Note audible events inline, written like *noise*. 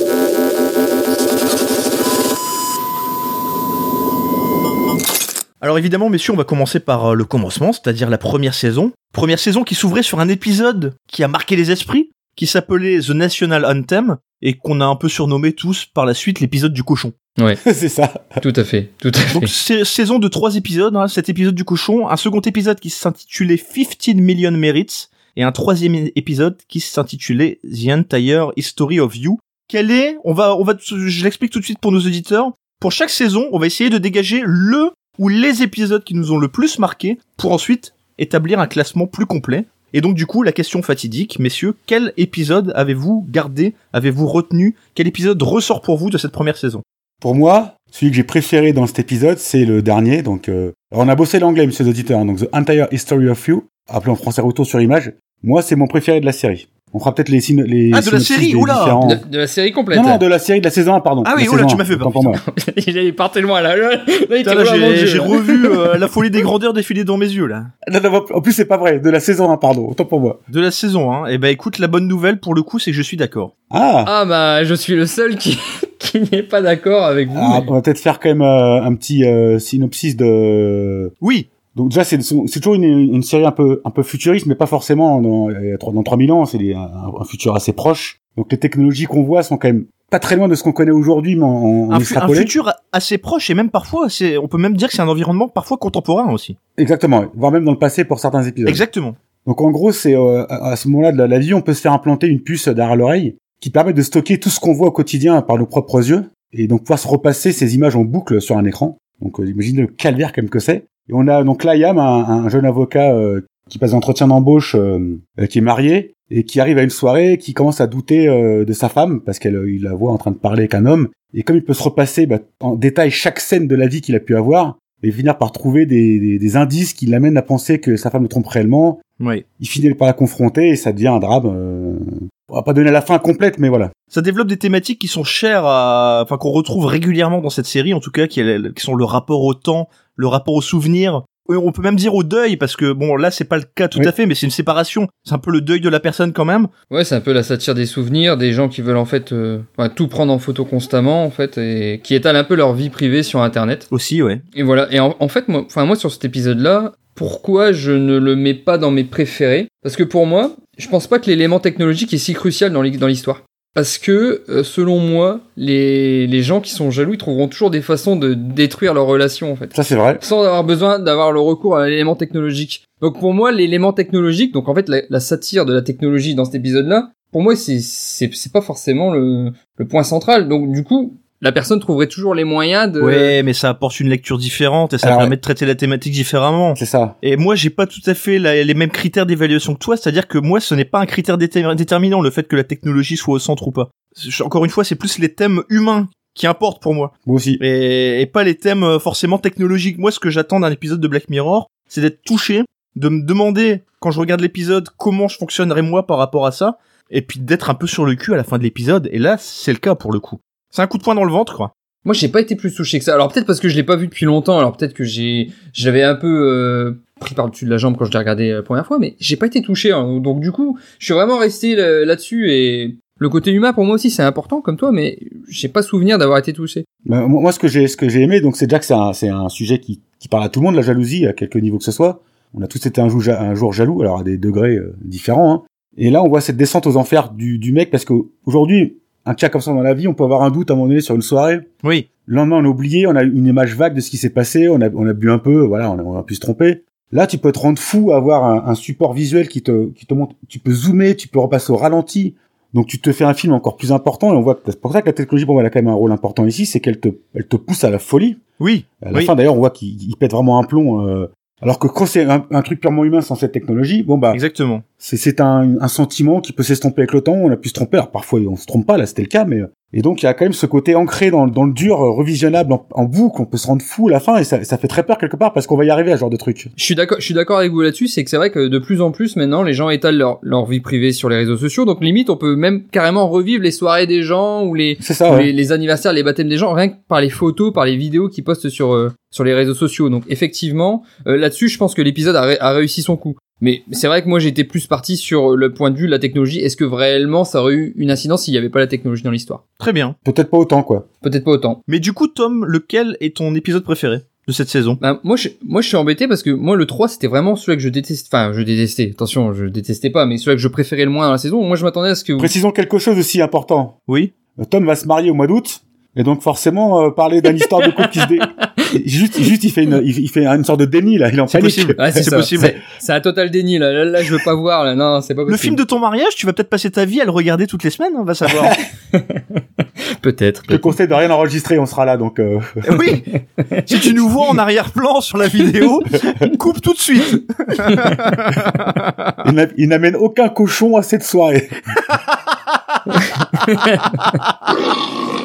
Alors évidemment, messieurs, on va commencer par euh, le commencement, c'est-à-dire la première saison. Première saison qui s'ouvrait sur un épisode qui a marqué les esprits, qui s'appelait The National Anthem, et qu'on a un peu surnommé tous par la suite l'épisode du cochon. c'est ça. Tout à fait. Tout *laughs* à Donc fait. sa- saison de trois épisodes, hein, cet épisode du cochon, un second épisode qui s'intitulait 15 Million Merits, et un troisième é- épisode qui s'intitulait The Entire History of You. Quel est, on va, on va, je l'explique tout de suite pour nos auditeurs. Pour chaque saison, on va essayer de dégager le ou les épisodes qui nous ont le plus marqué pour ensuite établir un classement plus complet. Et donc du coup, la question fatidique, messieurs, quel épisode avez-vous gardé, avez-vous retenu, quel épisode ressort pour vous de cette première saison Pour moi, celui que j'ai préféré dans cet épisode, c'est le dernier. Donc, euh, alors on a bossé l'anglais, monsieur les auditeurs. hein, donc, The Entire History of You, appelé en français Retour sur image. Moi, c'est mon préféré de la série. On fera peut-être les signes. Les Ah, de la synopsis série, des oula différents- De, de la série complète. Non, non, de la série de la saison 1, pardon. Ah oui, La oula, saison tu un, m'as fait peur, autant pour moi. *laughs* il est parti loin là. *laughs* Là, là, il était hein. Putain, là, loin dans le j'ai, jeu, j'ai là. revu euh, la folie des grandeurs défiler devant mes yeux là. Non, non, en plus, c'est pas vrai. De la saison 1, pardon. Autant pour moi. De la saison, hein. Et ben écoute, la bonne nouvelle pour le coup, c'est que je suis d'accord. Ah, Ah bah, je suis le seul qui, *laughs* qui n'est pas d'accord avec vous. Ah, mais- On va peut-être faire quand même euh, un petit euh, synopsis de, Oui, Donc déjà, c'est c'est toujours une, une série un peu, un peu futuriste, mais pas forcément dans, euh, dans 3000 ans, c'est des- un, un futur assez proche. Donc les technologies qu'on voit sont quand même pas très loin de ce qu'on connaît aujourd'hui, mais en, en un, fu- un extrapolé. futur a- assez proche et même parfois, c'est, on peut même dire que c'est un environnement parfois contemporain aussi. Exactement, voire même dans le passé pour certains épisodes. Exactement. Donc en gros, c'est euh, à à ce moment-là de la, la vie, on peut se faire implanter une puce derrière l'oreille qui permet de stocker tout ce qu'on voit au quotidien par nos propres yeux et donc pouvoir se repasser ces images en boucle sur un écran. Donc euh, imagine le calvaire comme que c'est. Et on a donc là Yam, un, un jeune avocat euh, qui passe un entretien d'embauche, euh, euh, qui est marié et qui arrive à une soirée, qui commence à douter euh, de sa femme parce qu'elle euh, il la voit en train de parler avec un homme. Et comme il peut se repasser bah, en détail chaque scène de la vie qu'il a pu avoir, et finir par trouver des, des- des indices qui l'amènent à penser que sa femme le trompe réellement, Oui. il finit par la confronter et ça devient un drame. euh, On va pas donner la fin complète, mais voilà. Ça développe des thématiques qui sont chères à, enfin, qu'on retrouve régulièrement dans cette série, en tout cas, qui, est- qui sont le rapport au temps, le rapport au souvenir. Et On peut même dire au deuil, parce que bon, là, c'est pas le cas tout Oui. à fait, mais c'est une séparation. C'est un peu le deuil de la personne quand même. Ouais, c'est un peu la satire des souvenirs, des gens qui veulent en fait euh, enfin, tout prendre en photo constamment en fait et qui étalent un peu leur vie privée sur internet. Aussi, ouais. Et voilà, et en, en fait moi enfin moi sur cet épisode là, pourquoi je ne le mets pas dans mes préférés Parce que pour moi, je pense pas que l'élément technologique est si crucial dans l'hi- dans l'histoire. Parce que, euh, selon moi, les, les gens qui sont jaloux, ils trouveront toujours des façons de détruire leur relation, en fait Ça, c'est vrai. sans avoir besoin d'avoir le recours à l'élément technologique. Donc pour moi, l'élément technologique, donc en fait la, la satire de la technologie dans cet épisode-là, pour moi c'est c'est c'est pas forcément le, le point central. Donc du coup, la personne trouverait toujours les moyens de. Ouais, mais ça apporte une lecture différente et ça Alors, permet de traiter la thématique différemment. C'est ça. Et moi, j'ai pas tout à fait la- les mêmes critères d'évaluation que toi, c'est-à-dire que moi, ce n'est pas un critère déter- déterminant le fait que la technologie soit au centre ou pas. Je- Encore une fois, c'est plus les thèmes humains qui importent pour moi Moi aussi. et, et pas les thèmes euh, forcément technologiques. Moi, ce que j'attends d'un épisode de Black Mirror, c'est d'être touché, de me demander quand je regarde l'épisode comment je fonctionnerais moi par rapport à ça, et puis d'être un peu sur le cul à la fin de l'épisode. Et là, c'est le cas pour le coup. C'est un coup de poing dans le ventre, quoi. Moi, j'ai pas été plus touché que ça. Alors peut-être parce que je l'ai pas vu depuis longtemps. Alors peut-être que j'ai, j'avais un peu euh, pris par dessus de la jambe quand je l'ai regardé euh, la première fois, mais j'ai pas été touché. hein. Donc du coup, je suis vraiment resté là- là-dessus et le côté humain pour moi aussi c'est important comme toi, mais j'ai pas souvenir d'avoir été touché. Ben, moi, moi, ce que j'ai, ce que j'ai aimé, donc, c'est déjà que c'est un, c'est un sujet qui, qui parle à tout le monde, la jalousie, à quelque niveau que ce soit. On a tous été un, jou- ja- un jour jaloux, alors à des degrés euh, différents. hein. Et là, on voit cette descente aux enfers du, du mec, parce que aujourd'hui, un cas comme ça dans la vie, on peut avoir un doute à un moment donné sur une soirée. Oui. Le lendemain, on a oublié, on a eu une image vague de ce qui s'est passé, on a, on a bu un peu, voilà, on a, on a pu se tromper. Là, tu peux te rendre fou, avoir un, un support visuel qui te, qui te montre, tu peux zoomer, tu peux repasser au ralenti. Donc, tu te fais un film encore plus important et on voit que c'est pour ça que la technologie, bon, elle a quand même un rôle important ici, c'est qu'elle te, elle te pousse à la folie. Oui. À la Oui. fin, d'ailleurs, on voit qu'il il pète vraiment un plomb, euh, alors que quand c'est un, un truc purement humain sans cette technologie, bon, bah, Exactement. c'est, c'est un, un sentiment qui peut s'estomper avec le temps. On a pu se tromper. Alors parfois on se trompe pas, là c'était le cas, mais euh, et donc il y a quand même ce côté ancré dans, dans le dur, euh, revisionnable en, en boucle. On peut se rendre fou à la fin et ça, ça fait très peur quelque part parce qu'on va y arriver à ce genre de truc. Je suis d'accord, je suis d'accord avec vous là-dessus. C'est que c'est vrai que de plus en plus maintenant, les gens étalent leur, leur vie privée sur les réseaux sociaux. Donc limite, on peut même carrément revivre les soirées des gens ou les C'est ça. ou ouais. les, les anniversaires, les baptêmes des gens, rien que par les photos, par les vidéos qu'ils postent sur euh, sur les réseaux sociaux. Donc effectivement, euh, là-dessus, je pense que l'épisode a, ré- a réussi son coup. Mais c'est vrai que moi j'étais plus parti sur le point de vue de la technologie. Est-ce que réellement ça aurait eu une incidence s'il n'y avait pas la technologie dans l'histoire Très bien. Peut-être pas autant quoi. Peut-être pas autant. Mais du coup, Tom, lequel est ton épisode préféré de cette saison Bah, moi, je, moi, je suis embêté parce que moi, le 3, c'était vraiment celui que je déteste. Enfin, je détestais. Attention, je détestais pas, mais celui que je préférais le moins dans la saison. Moi, je m'attendais à ce que vous... Précisons quelque chose aussi important. Oui. Euh, Tom va se marier au mois d'août. Et donc forcément euh, parler d'une histoire de couple *laughs* qui se dé... juste juste il fait une il, il fait une sorte de déni là il est en C'est panique. possible. Ouais, C'est ça. possible. C'est- C'est un total déni, là. Là, là, je veux pas *laughs* voir, là. Non, c'est pas possible. Le film de ton mariage, tu vas peut-être passer ta vie à le regarder toutes les semaines, on va *laughs* savoir. Peut-être. Je te conseille de rien enregistrer on sera là donc euh, Eh oui. Si tu nous vois en arrière-plan sur la vidéo, *laughs* coupe tout de suite. Ah. il n'a- il n'amène aucun cochon à cette soirée.